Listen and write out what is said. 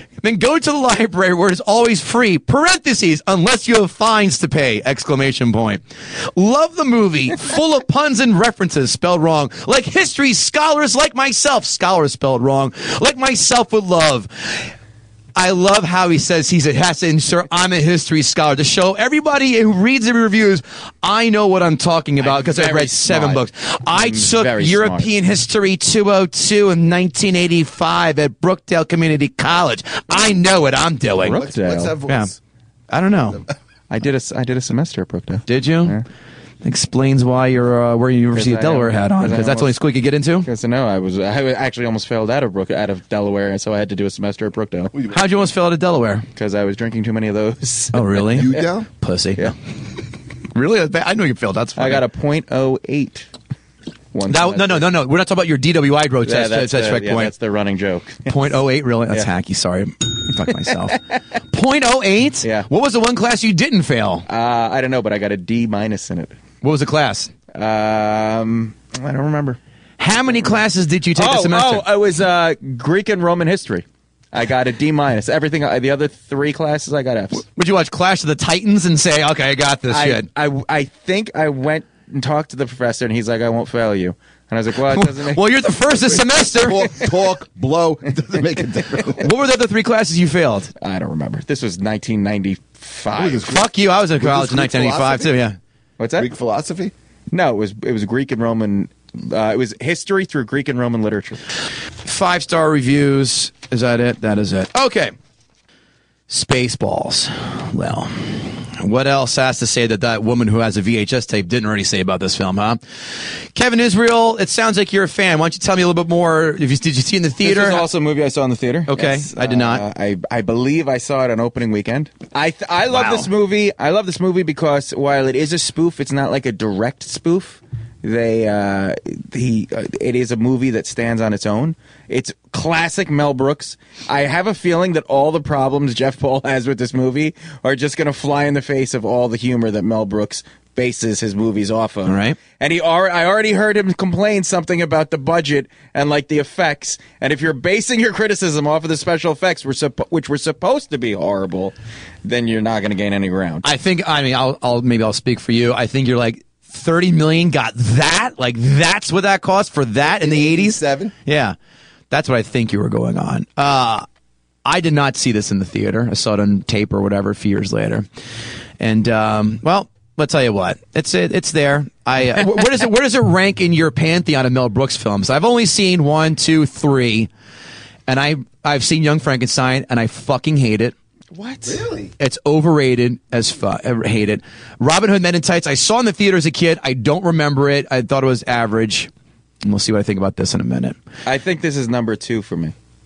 then go to the library where it's always free. Parentheses, unless you have fines to pay! Exclamation point. Love the movie, full of puns and references spelled wrong, like history scholars like myself, scholars spelled wrong, like myself would love. I love how he says he's a has to insert I'm a history scholar to show everybody who reads the reviews I know what I'm talking about because I've very read seven smart. books. I I'm took very smart. European History 202 in 1985 at Brookdale Community College. I know what I'm doing. What's, what's that voice? Yeah. I don't know. I did a s- I did a semester at Brookdale. Did you? Explains why you're uh, wearing your University of Because I am- Delaware hat on because I because that's the only almost- school you could get into. Because no, I was I actually almost failed out of Brook out of Delaware, so I had to do a semester at Brookdale How'd you almost fail out of Delaware? because I was drinking too many of those. Oh, really? You down? Pussy. really? I- I know you failed. That's funny. I got a .08. One That, no, no, no, no. We're not talking about your DWI road Yeah, test. that's, That's, the, checkpoint. yeah, that's the running joke. Point oh eight, really? That's Yeah. hacky. Sorry, fuck myself. Point oh eight. Yeah. What was the one class you didn't fail? Uh, I don't know, but I got a D minus in it. What was the class? Um, I don't remember. How many classes did you take this semester? oh, it was uh, Greek and Roman history. I got a D minus. Everything uh, the other three classes, I got Fs. Would you watch Clash of the Titans and say, "Okay, I got this shit"? I, I I think I went and talked to the professor, and he's like, "I won't fail you." And I was like, "Well, it doesn't make." well, you're the first this semester. Talk, talk, blow. It doesn't make a difference. what were the other three classes you failed? I don't remember. This was 1995. Fuck you! I was in this college in Greek 1985 too. Yeah. What's that? Greek philosophy? No, it was it was Greek and Roman. Uh, it was history through Greek and Roman literature. Five star reviews. Is that it? That is it. Okay. Spaceballs. Well, what else has to say that that woman who has a VHS tape didn't already say about this film, huh? Kevin Israel, it sounds like you're a fan. Why don't you tell me a little bit more? If you, did you see it in the theater? This is also a movie I saw in the theater. Okay, I did not. Uh, I I believe I saw it on opening weekend. I th- I love Wow. this movie. I love this movie because while it is a spoof, it's not like a direct spoof. They uh, the uh, it is a movie that stands on its own. It's classic Mel Brooks. I have a feeling that all the problems Jeff Paul has with this movie are just going to fly in the face of all the humor that Mel Brooks bases his movies off of. All right. And he alre I already heard him complain something about the budget and like the effects. And if you're basing your criticism off of the special effects, were suppo- which were supposed to be horrible, then you're not going to gain any ground. I think I mean I'll, I'll maybe I'll speak for you. I think you're like 30 million got that? Like that's what that cost for that in the 80s? 87? Yeah. That's what I think you were going on. Uh I did not see this in the theater. I saw it on tape or whatever a few years later. And um well, let's tell you what. It's it, it's there. I uh, wh- where does it where does it rank in your pantheon of Mel Brooks films? I've only seen one, two, three, and I I've seen Young Frankenstein and I fucking hate it. What? Really? It's overrated as fuck. I hate it. Robin Hood Men in Tights. I saw in the theater as a kid. I don't remember it. I thought it was average. And we'll see what I think about this in a minute. I think this is number two for me.